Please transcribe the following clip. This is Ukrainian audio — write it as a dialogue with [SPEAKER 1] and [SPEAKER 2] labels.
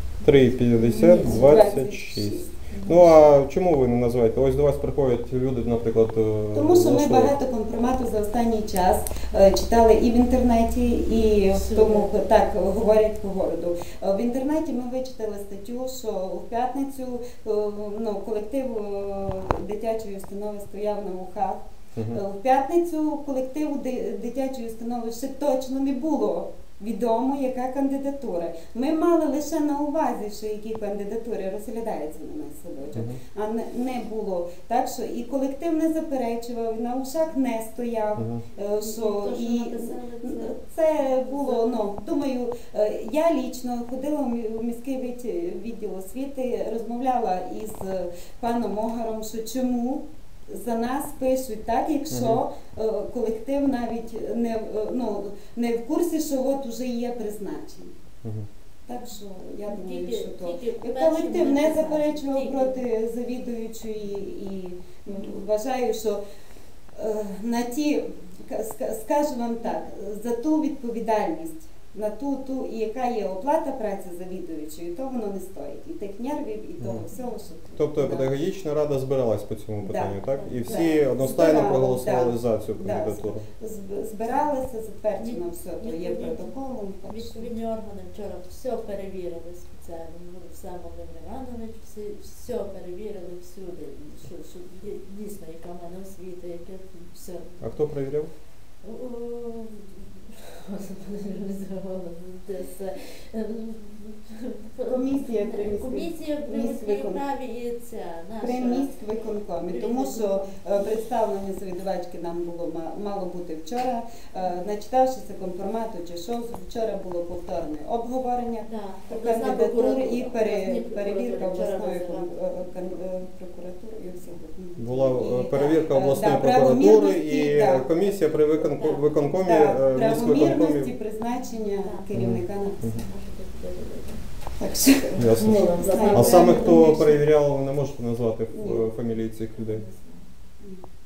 [SPEAKER 1] 350 26. Ну а чому ви не називаєте? Ось до вас приходять люди, наприклад. е,
[SPEAKER 2] Тому що ми багато компромату за останній час е, читали і в інтернеті, і в тому так говорять по городу. Е, В інтернеті ми вичитали статтю, що в п'ятницю ну, колектив дитячої установи стояв на. Е, В п'ятницю колективу ди- дитячої установи ще точно не було. Відомо, яка кандидатура. Ми мали лише на увазі, що які кандидатури розглядаються на нас садочок
[SPEAKER 1] Мгм.
[SPEAKER 2] а не, не було. Так що і колектив не заперечував, на ушах не стояв.
[SPEAKER 1] Мгм.
[SPEAKER 2] е, Що і
[SPEAKER 3] це-
[SPEAKER 2] це було, ну думаю, е, я лічно ходила в міський від- відділ освіти, розмовляла із паном Огаром, що чому за нас пишуть так, якщо е, колектив навіть не, в- е, ну, не в курсі, що от уже є призначення. Так що я думаю,
[SPEAKER 3] Тільки-
[SPEAKER 2] що то
[SPEAKER 3] тільки
[SPEAKER 2] колектив не заперечував
[SPEAKER 3] Тільки.
[SPEAKER 2] проти завідуючої і ну, вважаю, що е, на ті, скажу вам так, за ту відповідальність, на ту, ту, і яка є оплата праці завідуючої, то воно не стоїть. І тих нервів, і того всього, що
[SPEAKER 1] Тобто
[SPEAKER 2] да.
[SPEAKER 1] педагогічна рада збиралась по цьому
[SPEAKER 2] Да.
[SPEAKER 1] питанню, так? І всі
[SPEAKER 2] Да.
[SPEAKER 1] одностайно
[SPEAKER 2] Збирали,
[SPEAKER 1] проголосували
[SPEAKER 2] да.
[SPEAKER 1] за цю
[SPEAKER 2] Да.
[SPEAKER 1] кандидатуру.
[SPEAKER 2] Зб- збиралися, затверджено все, то є протоколом. так що-
[SPEAKER 3] Відповідні органи вчора все перевірили спеціально. Ну, Сам Володимир Іванович, всі, все перевірили всюди, що, що є- дійсно, яка в мене освіта, яке все.
[SPEAKER 1] А хто перевіряв?
[SPEAKER 3] О, Господи, не забула, десь, е,
[SPEAKER 2] Комісія при міській-
[SPEAKER 3] Комісія при міській
[SPEAKER 2] викон-
[SPEAKER 3] праві і ця наша.
[SPEAKER 2] При міськвиконкомі, тому що е, представлення завідувачки нам було ма- мало бути вчора. Е, Начитавшися компромату чи що, вчора було повторне обговорення
[SPEAKER 3] Так,
[SPEAKER 2] кандидатури і пере- перевірка
[SPEAKER 3] прокуратури
[SPEAKER 2] обласної кон-
[SPEAKER 3] визивали.
[SPEAKER 2] е, кон- е, прокуратури і всіх.
[SPEAKER 1] Була е, перевірка обласної
[SPEAKER 2] да,
[SPEAKER 1] прокуратури
[SPEAKER 2] правомірності,
[SPEAKER 1] і
[SPEAKER 2] да.
[SPEAKER 1] комісія при виконку- виконкомі,
[SPEAKER 2] Так,
[SPEAKER 1] е,
[SPEAKER 2] правомірності призначення керівника на
[SPEAKER 1] Мгм.
[SPEAKER 2] Так що
[SPEAKER 1] Ясно.
[SPEAKER 3] Ну,
[SPEAKER 1] А саме хто перевіряв, ви не можете назвати е, фамілії цих людей?